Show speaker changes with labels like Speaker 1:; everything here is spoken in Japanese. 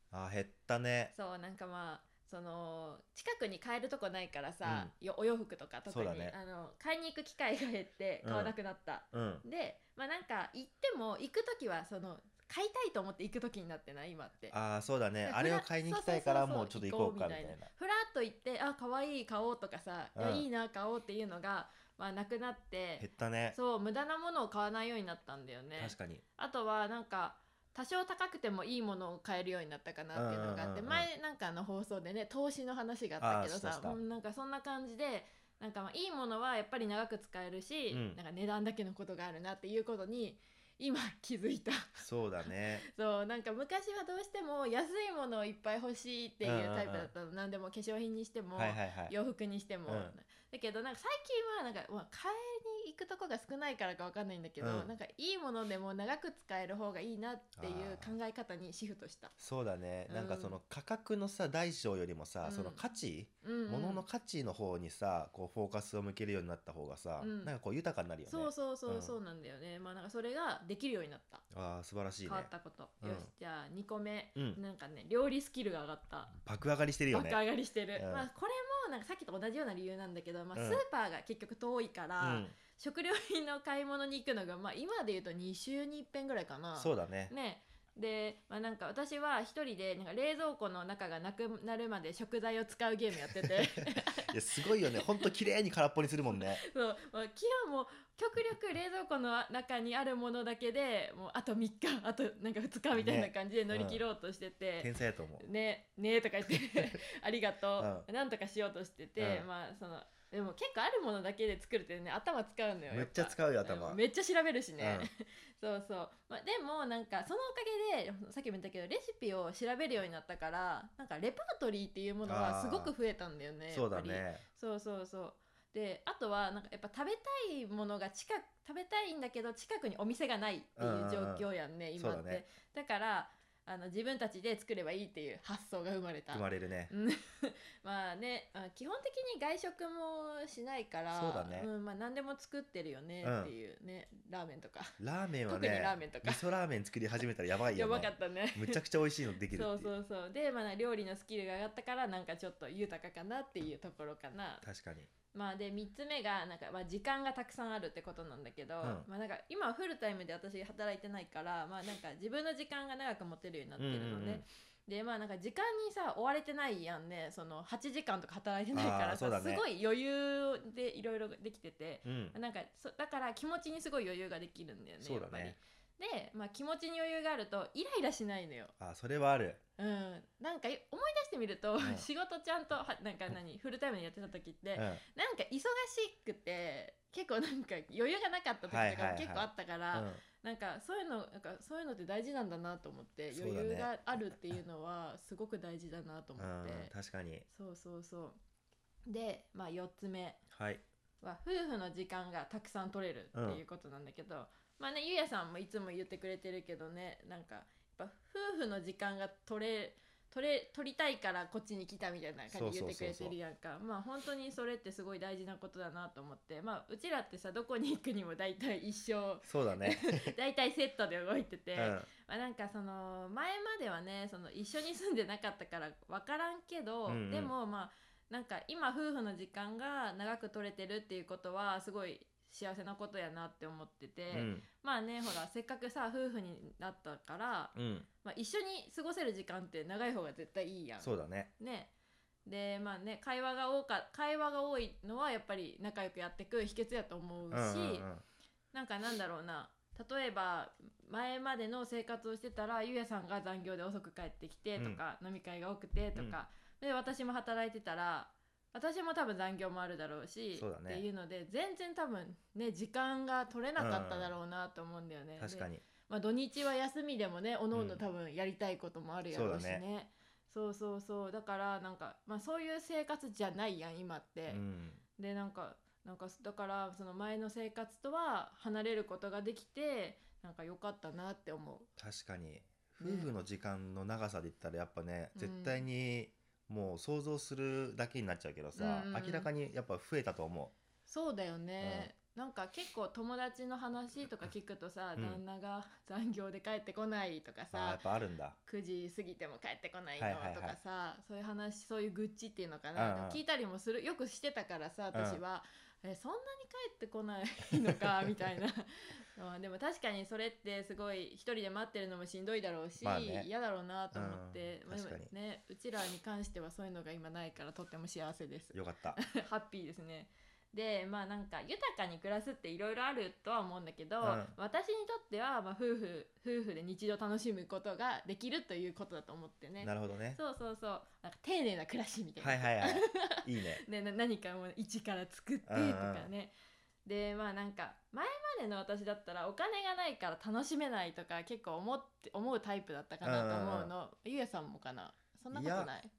Speaker 1: あー減ったね
Speaker 2: そうなんかまあその近くに買えるとこないからさ、よお洋服とか特
Speaker 1: そうだ
Speaker 2: に、
Speaker 1: ね
Speaker 2: あの買いに行く機会が減って買わなくなった、
Speaker 1: うん
Speaker 2: でまあなんか行っても行く時はその買いたいと思って行く時になってない今って
Speaker 1: ああそうだね
Speaker 2: だから
Speaker 1: あれを買いに行きたいから
Speaker 2: そうそうそう
Speaker 1: もうちょっと行こうかみたいな
Speaker 2: ふらっと行ってあ可愛い買おうとかさ、いや
Speaker 1: うん
Speaker 2: いいな買おうっていうのが、まあ、なくなって
Speaker 1: 減ったね
Speaker 2: そう無駄なものを買わないようになったんだよね
Speaker 1: 確かに
Speaker 2: あとはなんか多少高くてもいいものを買えるようになったかなっていうのがあって、
Speaker 1: うんうんうんうん
Speaker 2: 前なんかあの放送でね投資の話があったけど
Speaker 1: あーし
Speaker 2: さ
Speaker 1: たした
Speaker 2: うんなんかそんな感じでなんかまあいいものはやっぱり長く使えるし、
Speaker 1: うん
Speaker 2: なんか値段だけのことがあるなっていうことに今気づいた。
Speaker 1: そうだね
Speaker 2: そうなんか昔はどうしても安いものをいっぱい欲しいっていうタイプだったの、何でも化粧品にして も、
Speaker 1: はいはいはい
Speaker 2: 洋服にしても、
Speaker 1: うん
Speaker 2: だけどなんか最近はなんか、まあ、買いに行くとこが少ないからかわかんないんだけど、
Speaker 1: うん
Speaker 2: なんかいいものでも長く使える方がいいなっていう
Speaker 1: あ
Speaker 2: 考え方にシフトした。
Speaker 1: そうだね、
Speaker 2: うん
Speaker 1: なんかその価格のさ大小よりもさ、
Speaker 2: うん
Speaker 1: その価値、
Speaker 2: うんうん
Speaker 1: 物の価値の方にさこうフォーカスを向けるようになった方がさ、
Speaker 2: うん
Speaker 1: なんかこう豊かになるよね
Speaker 2: そうそうそううんそうなんだよね、まあなんかそれができるようになった
Speaker 1: ああ素晴らしいね
Speaker 2: 変わったこと、
Speaker 1: うん
Speaker 2: よしじゃあ2個目、
Speaker 1: うん
Speaker 2: なんかね料理スキルが上がった
Speaker 1: 爆上がりしてるよ
Speaker 2: 爆
Speaker 1: ね
Speaker 2: 上がりしてる、
Speaker 1: うん
Speaker 2: まあこれもなんかさっきと同じような理由なんだけど、まあ、ス
Speaker 1: うん
Speaker 2: ーパーが結局遠いから、食料品の買い物に行くのが、まあ、今で言うと2週に1遍ぐらいか
Speaker 1: う、
Speaker 2: なん
Speaker 1: そうだね
Speaker 2: ねで、まあ、なんか私は一人でなんか冷蔵庫の中がなくなるまで食材を使うゲームやっ てて
Speaker 1: いやすごい よねほんと綺麗に空っぽにするもんね
Speaker 2: そうもう基本もう極力冷蔵庫の中にあるものだけでもうあと3日あとなんか2日みたいな感じで乗り切ろうとしてて。
Speaker 1: 天才だと思う
Speaker 2: ねねとか言ってありがとう、
Speaker 1: う
Speaker 2: なんとかしようとしてて、
Speaker 1: うん
Speaker 2: まあそのでも結構あるものだけで作るってね頭使うのよ
Speaker 1: めっちゃ使うよ頭
Speaker 2: めっちゃ調べるしね、
Speaker 1: うん
Speaker 2: そうそう、まあ、でもなんかそのおかげでさっきも言ったけどレシピを調べるようになったからなんかレパートリーっていうものはすごく増えたんだよね
Speaker 1: そうだ
Speaker 2: やっぱり
Speaker 1: ね
Speaker 2: そうそうそうであとはなんかやっぱ食べたいものが近く食べたいんだけど近くにお店がないっていう状況やん
Speaker 1: ん
Speaker 2: ね、
Speaker 1: うん
Speaker 2: 今っ
Speaker 1: そ
Speaker 2: て
Speaker 1: う
Speaker 2: だ,、
Speaker 1: だね
Speaker 2: からあの自分たちで作ればいいっていう発想が生まれた
Speaker 1: 生まれるね
Speaker 2: うん まあねあ基本的に外食もしないから
Speaker 1: そうだね
Speaker 2: んまあ、何でも作ってるよね
Speaker 1: うん
Speaker 2: っていうね、ラーメンとか
Speaker 1: ラーメンは
Speaker 2: 特に
Speaker 1: ね
Speaker 2: ラーメンとか
Speaker 1: 味噌ラーメン作り始めたらやばい
Speaker 2: や
Speaker 1: よ
Speaker 2: ば
Speaker 1: ね
Speaker 2: かったね
Speaker 1: むちゃくちゃ美味しいのできるってい
Speaker 2: そううそうそうで、まあ、料理のスキルが上がったからなんかちょっと豊かかなっていうところかな
Speaker 1: 確かに
Speaker 2: まあで3つ目がなんか、まあ、時間がたくさんあるってことなんだけど、
Speaker 1: ん
Speaker 2: まあ、なんか今はフルタイムで私働いてないから、まあ、なんか自分の時間が長く持てるようになってるのね、
Speaker 1: うんうんうん
Speaker 2: でまあなんか時間にさ追われてないやんねその8時間とか働いてないか
Speaker 1: あー
Speaker 2: ら
Speaker 1: そ
Speaker 2: さ、
Speaker 1: うだね
Speaker 2: すごい余裕でいろいろできてて。
Speaker 1: うん
Speaker 2: なんかそだから気持ちにすごい余裕ができるんだよね
Speaker 1: そうだね
Speaker 2: やっぱりで、まあ、気持ちに余裕があるとイライラしないのよ
Speaker 1: あそれはある
Speaker 2: うん、なんか思い出してみると、
Speaker 1: ん
Speaker 2: 仕事ちゃんとはなんか何フルタイムでやってた時って、
Speaker 1: うん
Speaker 2: なんか忙しくて結構なんか余裕がなかった時とか
Speaker 1: はいはいはい
Speaker 2: も結構あったから、
Speaker 1: うん
Speaker 2: なんかそういうのなんかそういうのって大事なんだなと思って、
Speaker 1: そうだね
Speaker 2: 余裕があるっていうのはすごく大事だなと思
Speaker 1: う
Speaker 2: って、
Speaker 1: ん確かに
Speaker 2: そうそうそうで、まあ、4つ目
Speaker 1: はい
Speaker 2: は夫婦の時間がたくさん取れるっていうことなんだけど、まあねゆうやさんもいつも言ってくれてるけどねなんかやっぱ夫婦の時間が取れ取れ取りたいからこっちに来たみたいな感じで言ってくれてるやんかまあ本当にそれってすごい大事なことだなと思ってまあうちらってさどこに行くにも大体一 緒
Speaker 1: そうだね
Speaker 2: 大体セットで動いて
Speaker 1: う
Speaker 2: て、
Speaker 1: ん
Speaker 2: まあ、なんかその前まではねその一緒に住んでなかったから分からんけど、
Speaker 1: うんうん
Speaker 2: でもまあなんか今夫婦の時間が長く取れてるっていうことはすごい幸せなことやなって思ってて、
Speaker 1: うん
Speaker 2: まあねほらせっかくさ夫婦になったから、
Speaker 1: うん
Speaker 2: まあ、一緒に過ごせる時間って長い方が絶対いいやん。
Speaker 1: そうだね
Speaker 2: ねでまあね会話が多か会話が多いのはやっぱり仲良くやってく秘訣やと思うし、
Speaker 1: うんうんうん
Speaker 2: なんかなんだろうな例えば前までの生活をしてたらゆうやさんが残業で遅く帰ってきてとか、飲み会が多くてとか、で私も働いてたら私も多分残業もあるだろうし
Speaker 1: そうだね
Speaker 2: っていうので全然多分ね時間が取れなかっただろうなと思うんだよね。
Speaker 1: 確か
Speaker 2: で
Speaker 1: に
Speaker 2: まあ、土日は休みでもねおのお
Speaker 1: う
Speaker 2: の
Speaker 1: ん
Speaker 2: 多分やりたいこともあるやろうし
Speaker 1: そうだ
Speaker 2: ね。そうそうそうだからなんか、まあ、そういう生活じゃないやん今って、
Speaker 1: うん
Speaker 2: でなんかなんかだからその前の生活とは離れることができてなんか良かったなって思
Speaker 1: 確かに夫婦の時間の長さで言ったらやっぱね
Speaker 2: うん
Speaker 1: 絶対にもう想像するだけになっちゃうけどさ、
Speaker 2: うんうんうん
Speaker 1: 明らかにやっぱ増えたと思
Speaker 2: うそうだよね、なんか結構友達の話とか聞くとさ、
Speaker 1: うん
Speaker 2: 旦那が残業で帰ってこないとか
Speaker 1: うあーや
Speaker 2: さ
Speaker 1: っぱあるんだ
Speaker 2: 9時過ぎても帰ってこないの
Speaker 1: はいはいはい
Speaker 2: とかさ、そういう話そういう愚痴っていうのか
Speaker 1: うんうん
Speaker 2: な、聞いたりもするよくしてたからさ私は、えそんなに帰ってこないのかみた いなまあでも確かにそれってすごい一人で待ってるのもしんどいだろうし、
Speaker 1: まあね
Speaker 2: 嫌だろうなと思って、
Speaker 1: うん
Speaker 2: まあでも
Speaker 1: 確か
Speaker 2: ね、うちらに関してはそういうのが今ないからとっても幸せです
Speaker 1: よかった
Speaker 2: ハッピーですね。でまあなんか豊かに暮らすっていろいろあるとは思うんだけど、
Speaker 1: うん
Speaker 2: 私にとってはまあ夫婦夫婦で日常楽しむことができるということだと思ってね
Speaker 1: なるほどね
Speaker 2: そうそうそうなんか丁寧な暮らしみたいな、
Speaker 1: はいはいはいいいね
Speaker 2: ね、な何かもう一から作ってとかね、でまあなんか前までの私だったらお金がないから楽しめないとか結構思って思うタイプだったかなと思うの、ゆうやさんもかなそんなことない